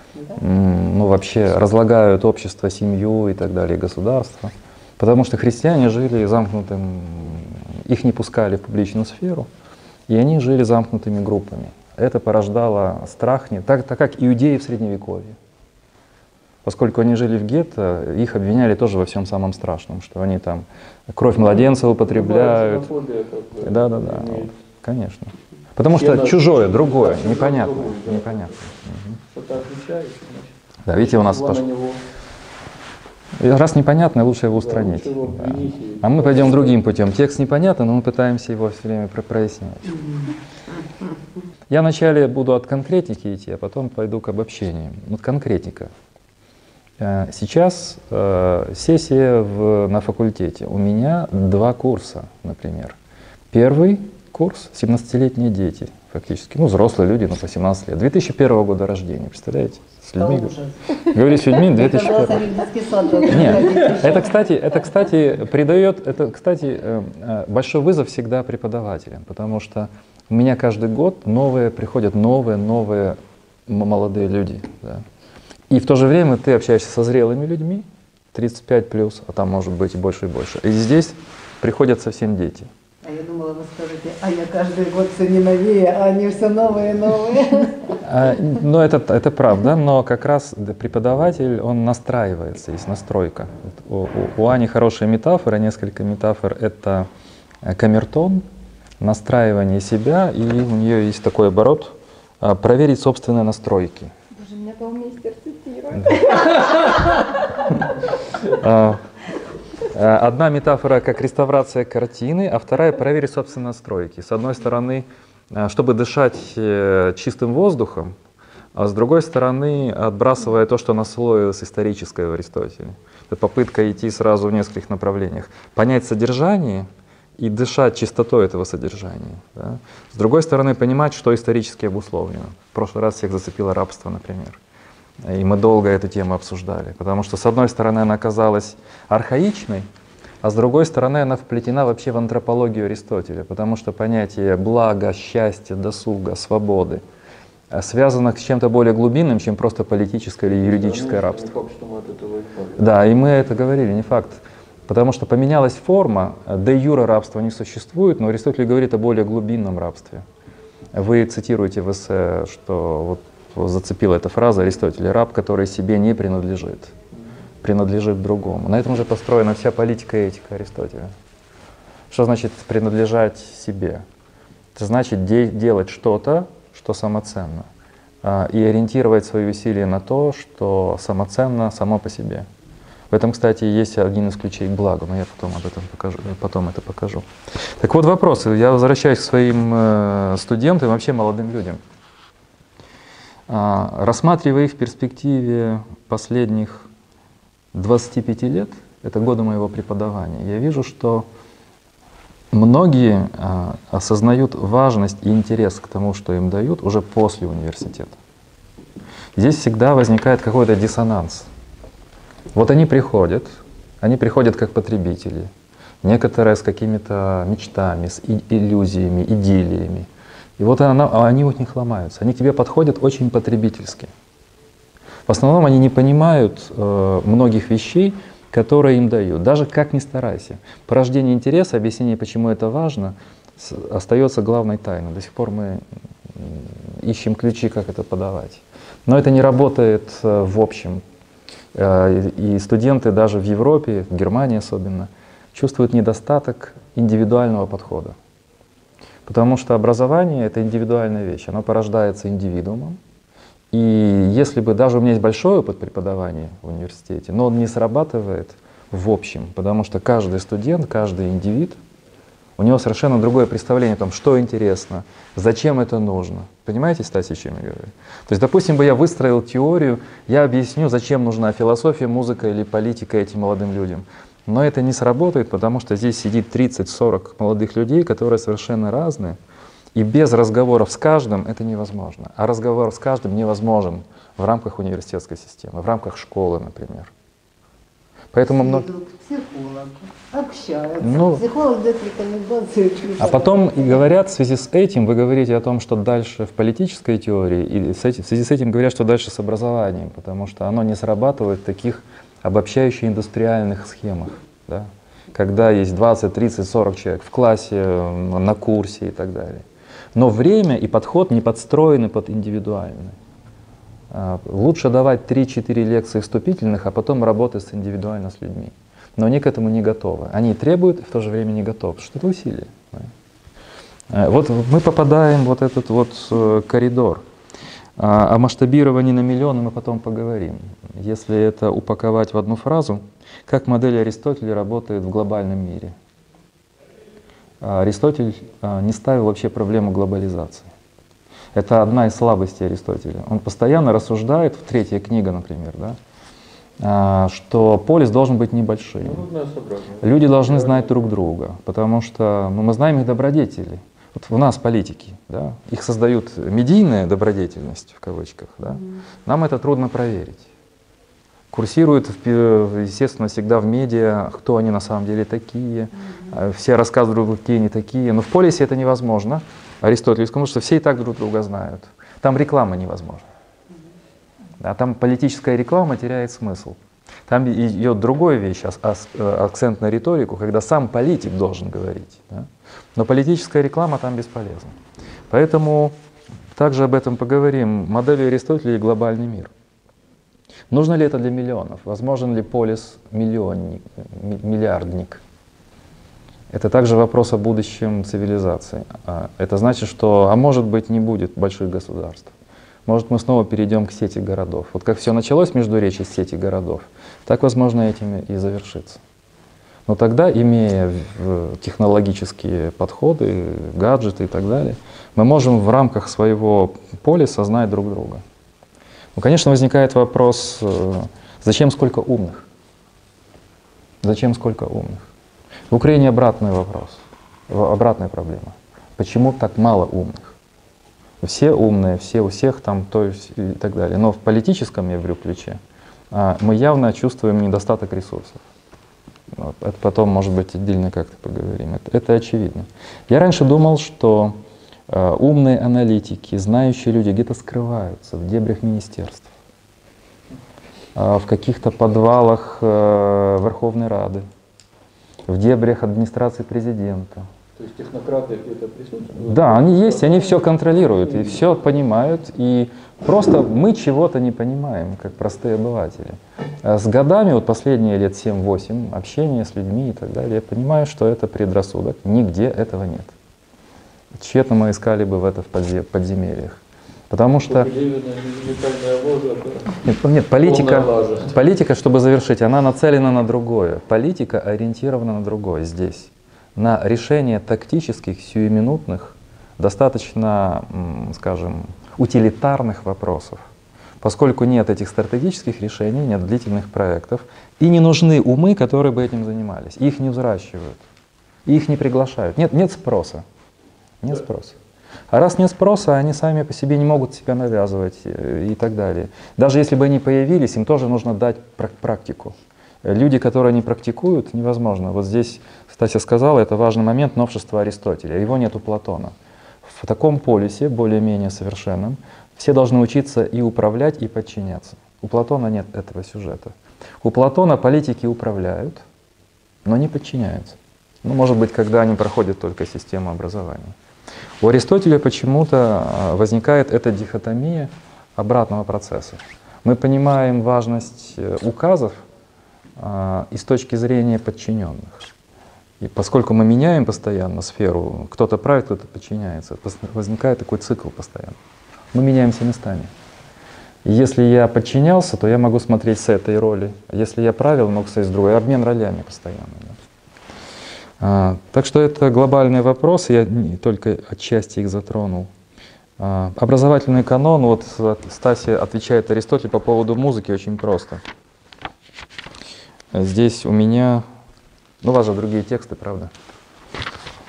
Да? ну, вообще разлагают общество, семью и так далее, и государство. Потому что христиане жили замкнутым, их не пускали в публичную сферу, и они жили замкнутыми группами. Это порождало страх, не, так, так как иудеи в Средневековье. Поскольку они жили в гетто, их обвиняли тоже во всем самом страшном, что они там кровь младенца употребляют. Да, да, да, конечно. Потому Все что чужое, другое, Да, чужое, непонятно. другое, да. Что-то отличается, значит. Да, видите, у нас на пош- него. Раз непонятно, лучше его Да, устранить. лучше его Да. А мы пойдем другим путем. Текст непонятен, но мы пытаемся его все время про- прояснять. Я вначале буду от конкретики идти, а потом пойду к обобщению. Вот конкретика. Э, Сейчас э, сессия в- на факультете. У меня два курса, например. Первый курс — 17-летние дети, фактически. Ну, взрослые люди, ну, по 17 лет. 2001 года рождения, представляете? С людьми. ужас. Говорю с людьми Это 2001 глаза не в детский сад. был, нет, это, кстати, это, кстати, придает, это, кстати, э, э, большой вызов всегда преподавателям, потому что у меня каждый год новые, приходят новые, новые молодые люди. да. И в то же время ты общаешься со зрелыми людьми, 35 плюс, а там может быть и больше и больше. И здесь приходят совсем дети. А я думала, вы скажете, а я каждый год все не новее, а они все новые и новые. Но это, это правда, но как раз преподаватель, он настраивается, есть настройка. У, у- Ани хорошая метафора, несколько метафор. Это э, камертон, настраивание себя, и у нее есть такой оборот, а, проверить собственные настройки. Боже, меня полмейстер цитирует. А, Одна метафора как реставрация картины, а вторая проверить собственные настройки. С одной стороны, чтобы дышать э, чистым воздухом, а с другой стороны, отбрасывая то, что наслоилось историческое в Аристотеле. Это попытка идти сразу в нескольких направлениях. Понять содержание и дышать чистотой этого содержания. да. С другой стороны, понимать, что исторически обусловлено. В прошлый раз всех зацепило рабство, например. И мы долго эту тему обсуждали, потому что, с одной стороны, она казалась архаичной, а с другой стороны, она вплетена вообще в антропологию Аристотеля, потому что понятие блага, счастья, досуга, свободы связано с чем-то более глубинным, чем просто политическое или юридическое Да, рабство. Не факт, что мы от этого избавимся. Да, и мы это говорили, не факт. Потому что поменялась форма, де юра рабства не существует, но Аристотель говорит о более глубинном рабстве. Вы цитируете в эссе, что вот зацепила эта фраза Аристотеля, раб, который себе не принадлежит, принадлежит другому. На этом же построена вся политика и этика Аристотеля. Что значит принадлежать себе? Это значит де- делать что-то, что самоценно, а, и ориентировать свои усилия на то, что самоценно само по себе. В этом, кстати, есть один из ключей к благу, но я потом об этом покажу, потом это покажу. Так вот вопрос. Я возвращаюсь к своим э, студентам вообще молодым людям. А, рассматривая их в перспективе последних 25 лет, это годы моего преподавания, я вижу, что многие а, осознают важность и интерес к тому, что им дают уже после университета. здесь всегда возникает какой-то диссонанс. Вот они приходят, они приходят как потребители, некоторые с какими-то мечтами, с иллюзиями, идиллиями. И вот она, они от них ломаются. Они к тебе подходят очень потребительски. В основном они не понимают э, многих вещей, которые им дают. Даже как ни старайся. Порождение интереса, объяснение, почему это важно, остается главной тайной. До сих пор мы ищем ключи, как это подавать. Но это не работает э, в общем. Э, и студенты даже в Европе, в Германии особенно, чувствуют недостаток индивидуального подхода. Потому что образование — это индивидуальная вещь, оно порождается индивидуумом. И если бы даже у меня есть большой опыт преподавания в университете, но он не срабатывает в общем, потому что каждый студент, каждый индивид, у него совершенно другое представление о том, что интересно, зачем это нужно. Понимаете, Стасий, о чем я говорю? То есть, допустим, бы я выстроил теорию, я объясню, зачем нужна философия, музыка или политика этим молодым людям. Но это не сработает, потому что здесь сидит 30-40 молодых людей, которые совершенно разные. И без разговоров с каждым это невозможно. А разговор с каждым невозможен в рамках университетской системы, в рамках школы, например. Поэтому много... общаются. Ну, Психолог дает рекомендации. А потом и говорят в связи с этим, вы говорите о том, что дальше в политической теории, и в связи с этим говорят, что дальше с образованием, потому что оно не срабатывает в таких обобщающих индустриальных схемах. Да? Когда есть 20, 30, 40 человек в классе, на курсе и так далее. Но время и подход не подстроены под индивидуальный. А, лучше давать 3-4 лекции вступительных, а потом работать индивидуально с людьми. Но они к этому не готовы. Они требуют, в то же время не готовы, что это усилие. А, вот мы попадаем в вот этот вот э, коридор. А, о масштабировании на миллионы мы потом поговорим. Если это упаковать в одну фразу, как модель Аристотеля работает в глобальном мире – Аристотель а, не ставил вообще проблему глобализации. Это одна из слабостей Аристотеля. Он постоянно рассуждает, в третья книга, например, да, а, что полис должен быть небольшим. Ну, Люди должны знать друг друга, потому что ну, мы знаем их добродетели. Вот у нас политики, да, их создают медийная добродетельность в кавычках, да. Нам это трудно проверить. Курсирует, естественно, всегда в медиа, кто они на самом деле такие. Mm-hmm. Все рассказывают, какие они такие. Но в полисе это невозможно. Аристотель сказал, что все и так друг друга знают. Там реклама невозможна. Да, там политическая реклама теряет смысл. Там идет другая вещь, э, акцент на риторику, когда сам политик должен говорить. Да? Но политическая реклама там бесполезна. Поэтому также об этом поговорим. Модель Аристотеля и глобальный мир. Нужно ли это для миллионов? Возможен ли полис миллионник, миллиардник? Это также вопрос о будущем цивилизации. А, это значит, что, а может быть, не будет больших государств. Может, мы снова перейдем к сети городов. Вот как все началось между речи с сети городов, так, возможно, этим и завершится. Но тогда, имея технологические подходы, гаджеты и так далее, мы можем в рамках своего полиса знать друг друга. Ну, конечно, возникает вопрос, э, зачем сколько умных? Зачем сколько умных? В Украине обратный вопрос, обратная проблема. Почему так мало умных? Все умные, все у всех там, то есть и так далее. Но в политическом, я говорю, ключе а, мы явно чувствуем недостаток ресурсов. Вот. Это потом, может быть, отдельно как-то поговорим. Это, это очевидно. Я раньше думал, что умные аналитики, знающие люди где-то скрываются в дебрях министерств, э, в каких-то подвалах э, Верховной Рады, в дебрях администрации президента. То есть технократы где-то присутствуют? Да, они есть, они все контролируют и все понимают, и просто мы чего-то не понимаем, как простые обыватели. С годами, вот последние лет 7-8, общения с людьми и так далее, я понимаю, что это предрассудок, нигде этого нет. Тщетно мы искали бы в это в подземельях. Потому что... Нет, нет политика, политика, чтобы завершить, она нацелена на другое. Политика ориентирована на другое здесь. На решение тактических, сиюминутных, достаточно, скажем, утилитарных вопросов. Поскольку нет этих стратегических решений, нет длительных проектов, и не нужны умы, которые бы этим занимались. Их не взращивают, их не приглашают, нет, нет спроса. Нет спроса. А раз нет спроса, они сами по себе не могут себя навязывать э, и так далее. Даже если бы они появились, им тоже нужно дать практику. Люди, которые не практикуют, невозможно. Вот здесь Стася сказала, это важный момент новшества Аристотеля. Его нет у Платона. В таком полисе, более-менее совершенном, все должны учиться и управлять, и подчиняться. У Платона нет этого сюжета. У Платона политики управляют, но не подчиняются. Ну, может быть, когда они проходят только систему образования. У Аристотеля почему-то а, возникает эта дихотомия обратного процесса. Мы понимаем важность э, указов а, и с точки зрения подчиненных. И поскольку мы меняем постоянно сферу, кто-то правит, кто-то подчиняется, возникает такой цикл постоянно. Мы меняемся местами. И если я подчинялся, то я могу смотреть с этой роли. Если я правил, смотреть с другой. Обмен ролями постоянно. Да? А, так что это глобальный вопрос, я не только отчасти их затронул. А, образовательный канон, вот Стаси отвечает Аристотель по поводу музыки очень просто. Здесь у меня, ну у вас же другие тексты, правда?